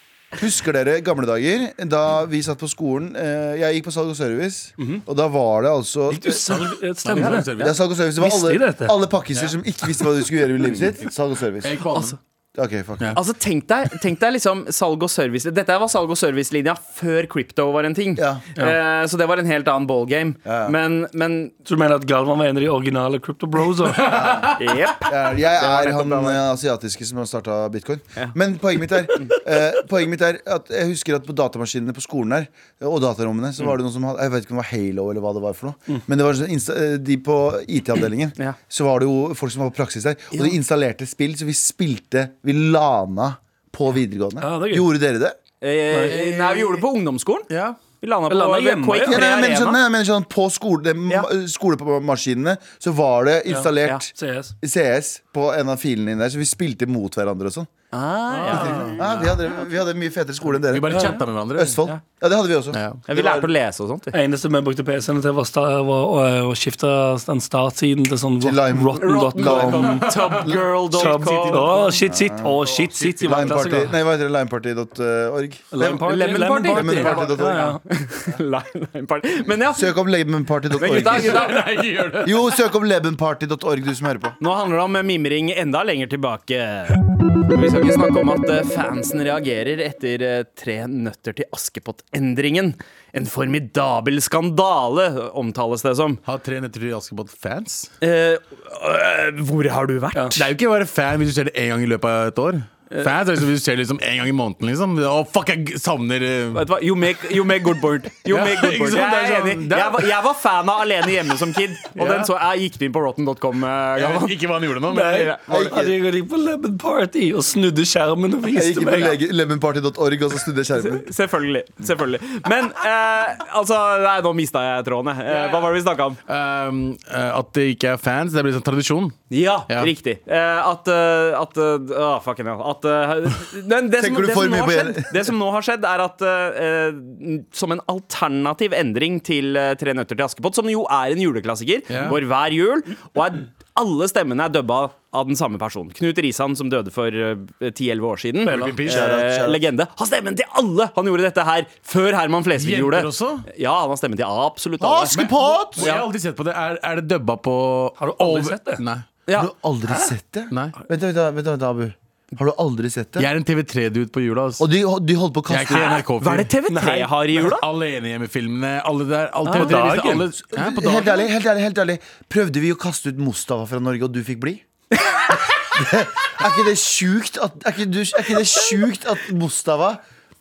Husker dere gamle dager da vi satt på skolen? eh, Jeg gikk på salg og service, og da var det altså Du salg, stemmer ja, Det er salg og service. Det var Visste alle, dette? alle pakkiser som ikke visste hva de skulle gjøre med livet sitt. Salg og service. Jeg gikk på alle. Ok, fuck Ja. Altså, tenk deg, tenk deg liksom salg og service Dette var salg og servicelinja før crypto var en ting. Ja. Eh, så det var en helt annen ballgame. Ja. Men, men Så du mener at Galvan var en av de originale Crypto Bros? jepp. Jeg, er han eh, asiatiske som har starta bitcoin. Men poenget mitt er eh, Poenget mitt er at jeg husker at på datamaskinene på skolen her og datarommene så var det noen som hadde Jeg vet ikke om det var Halo eller hva det var for noe. Men det var sånn insta eh, de på IT-avdelingen Ja. så var det jo folk som var på praksis der. Og de installerte spill, så vi spilte Vi lana på videregående. Ja, det er gøy. Gjorde dere det? Eh, nei, vi gjorde det på ungdomsskolen. Ja. Vi landa på hjemme, Quake ja. 3 Ja, nei, jeg mener sånn, Arena. nei, jeg mener sånn På skole, Ja. skolemaskinene så var det installert CS. CS på en av filene dine der, så vi spilte mot hverandre og sånn. Ah, ja. Ja, vi, hadde, vi hadde mye fetere skole enn dere. Vi bare chatta med hverandre. Østfold. Ja, det hadde vi også. Vi lærte å lese og sånt. Det eneste vi brukte PC-ene til, var, sta, var å, å skifte den startsiden til sånn Til Lime- rotten.com. Tubgirl.com. Å, shit, shit. Å, shit, shit. Limeparty, nei, hva heter det? Limeparty.org. Lemon Party. Lemon Party. Lemonparty.org. Ja, ja. Lime- Lime Party. Men ja, Søk opp lemonparty.org. Jo, søk opp lemonparty.org, du som hører på. nå handler det om mimring enda lenger tilbake. Vi skal ikke snakke om at eh, fansen reagerer etter eh, Tre nøtter til Askepott-endringen. En formidabel skandale, omtales det som. Har Tre nøtter til Askepott-fans? Eh, øh, hvor har du vært? Det er jo ikke bare fan hvis du ser det én gang i løpet av et år. Fans er liksom hvis du ser liksom en gang i måneden. liksom Å, fuck, jeg savner uh... Vet du hva? You make, you make good board. You make good board. sant? Jeg, er sånn- enig. er- jeg, var, jeg var fan av Alene hjemme som kid, og den så jeg gikk inn på rotten.com. Uh, Ikke hva han gjorde nå, men Nei, jeg, jeg gikk på Lemon Party og snudde skjermen og Jeg gikk på meg lemonparty.org og så snudde jeg skjermen. Selvfølgelig. selvfølgelig Men uh, altså Nei, nå mista jeg tråden. jeg. Eh, hva var det vi snakka om? um, eh, At det ikke er fans, det blir sånn tradisjon. Ja, Ja. riktig. Eh, at uh, At uh, ah, fucking hell. At, uh, men det, som, det, som nå har skjedd, det? som nå har skjedd, er at uh, som en alternativ endring til uh, Tre nøtter til Askepott, som jo er en juleklassiker, yeah. går hver jul, og er, alle stemmene er dubba av den samme personen. Knut Risan, som døde for uh, 10-11 år siden. Eh, Shout out, legende. Har stemmen til alle! Han gjorde dette her før Herman Flesvig gjorde det. også? Ja, han har stemmen til absolutt alle. Askepott! Jeg har aldri sett på det. Er, er det dubba på Har du aldri over- sett det? Nei. Ja. Har du aldri sett det? Nei. Vent, vent, vent, vent, Abu. Har du aldri sett det? Jeg er en TV3-dude på jula. ass. Og de, de holdt på å Jeg er kaste ikke NRK-fyr. Hva er det TV3 har i jula? Alenehjemmefilmene, alle der. Alle på TV3 visste dagen. alle, Hæ, på Helt ærlig, helt ærlig, helt ærlig Prøvde vi å kaste ut Mustafa fra Norge, og du fikk bli? er ikke det sjukt at, er ikke, du, er ikke det sjukt at Mustafa